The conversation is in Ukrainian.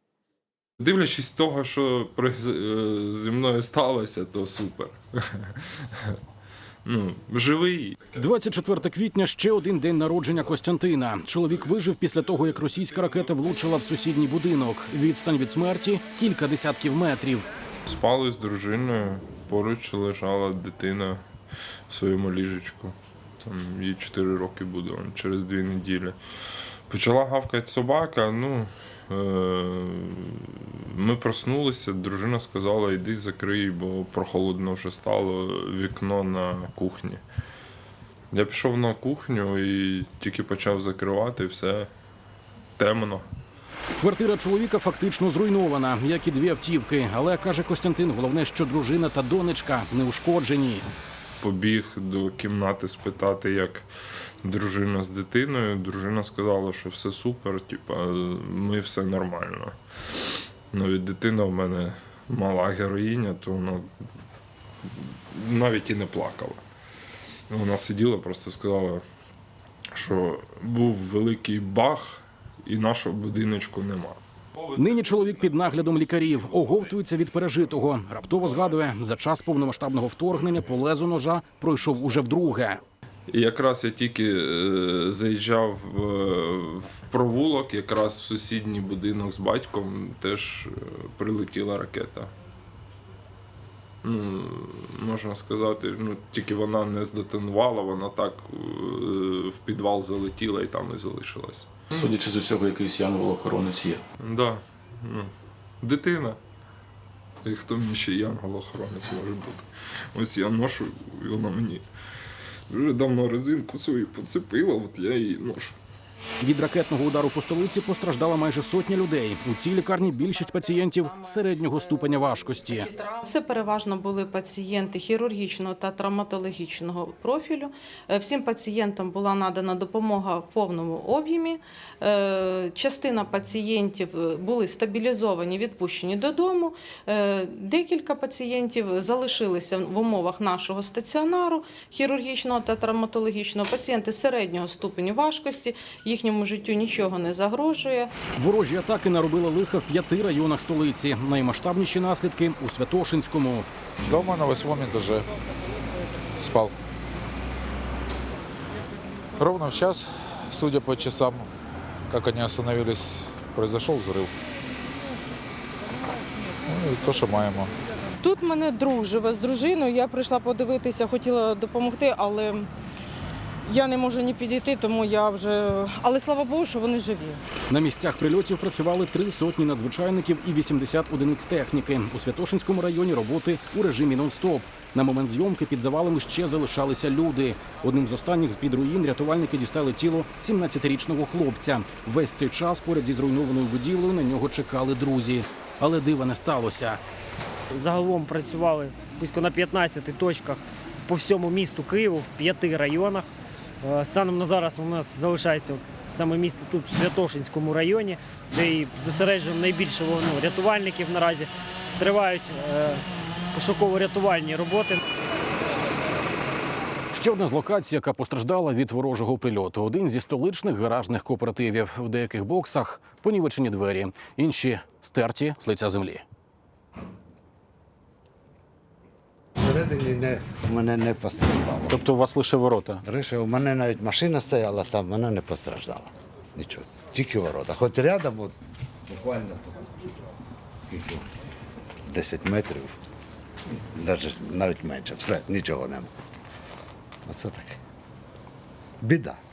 Дивлячись того, що е, зі мною сталося, то супер. Ну, живий. 24 квітня ще один день народження Костянтина. Чоловік вижив після того, як російська ракета влучила в сусідній будинок. Відстань від смерті кілька десятків метрів. Спали з дружиною, поруч лежала дитина в своєму ліжечку. Там їй 4 роки буде через 2 неділі. Почала гавкати собака. Ну, е- ми проснулися, дружина сказала, йди закрий, бо прохолодно вже стало вікно на кухні. Я пішов на кухню і тільки почав закривати, все темно. Квартира чоловіка фактично зруйнована, як і дві автівки. Але каже Костянтин, головне, що дружина та донечка не ушкоджені. Побіг до кімнати спитати, як дружина з дитиною. Дружина сказала, що все супер, типа, ми все нормально. Навіть дитина в мене мала героїня, то вона навіть і не плакала. Вона сиділа, просто сказала, що був великий бах, і нашого будиночку нема. Нині чоловік під наглядом лікарів оговтується від пережитого. Раптово згадує, за час повномасштабного вторгнення по лезу ножа пройшов уже вдруге. Якраз я тільки е, заїжджав в, в провулок, якраз в сусідній будинок з батьком теж е, прилетіла ракета. Ну, можна сказати, ну, тільки вона не здетонувала, вона так е, підвал залетіла і там і залишилась. Судячи з усього, якийсь янгол-охоронець є. Да, ну, дитина. І хто мені ще янгол-охоронець може бути? Ось я ношу, і вона мені вже давно резинку свою поцепила, от я її ношу. Від ракетного удару по столиці постраждала майже сотня людей. У цій лікарні більшість пацієнтів середнього ступеня важкості. Це переважно були пацієнти хірургічного та травматологічного профілю. Е, Всім пацієнтам була надана допомога в повному об'ємі. Е, Частина пацієнтів е, були стабілізовані, відпущені додому. Декілька пацієнтів залишилися в умовах нашого стаціонару хірургічного та травматологічного. Пацієнти середнього ступеню важкості, їхньому життю нічого не загрожує. Ворожі атаки наробили лиха в п'яти районах столиці. Наймасштабніші наслідки у Святошинському. Дома на восьмом этаже спал. Ровно в час, судя по часам, как они остановились, произошел взрыв. Ну і то, що маємо. Тут мене друг живе з дружиною. Я прийшла подивитися, хотіла допомогти, але я не можу ні підійти, тому я вже. Але слава Богу, що вони живі. На місцях прильотів працювали три сотні надзвичайників і 80 одиниць техніки. У Святошинському районі роботи у режимі нон-стоп. На момент зйомки під завалами ще залишалися люди. Одним з останніх з-під руїн рятувальники дістали тіло 17-річного хлопця. Весь цей час поряд зі зруйнованою будівлею на нього чекали друзі. Але дива не сталося. Загалом працювали близько на 15 точках по всьому місту Києву, в п'яти районах. Е, Станом на зараз у нас залишається саме місце тут, в Святошинському районі, де і зосереджено найбільше ну, рятувальників наразі. Тривають е, пошуково-рятувальні роботи. Ще одна з локацій, яка постраждала від ворожого прильоту. Один зі столичних гаражних кооперативів. В деяких боксах понівечені двері, інші стерті з лиця землі. Всередині не, мене не постраждало. Тобто у вас лише ворота. Лише у мене навіть машина стояла там, мене не постраждала. Нічого. Тільки ворота. Хоч рядом, от, буквально скільки? 10 метрів, навіть, навіть менше. Все, нічого нема. Оце таке. Біда.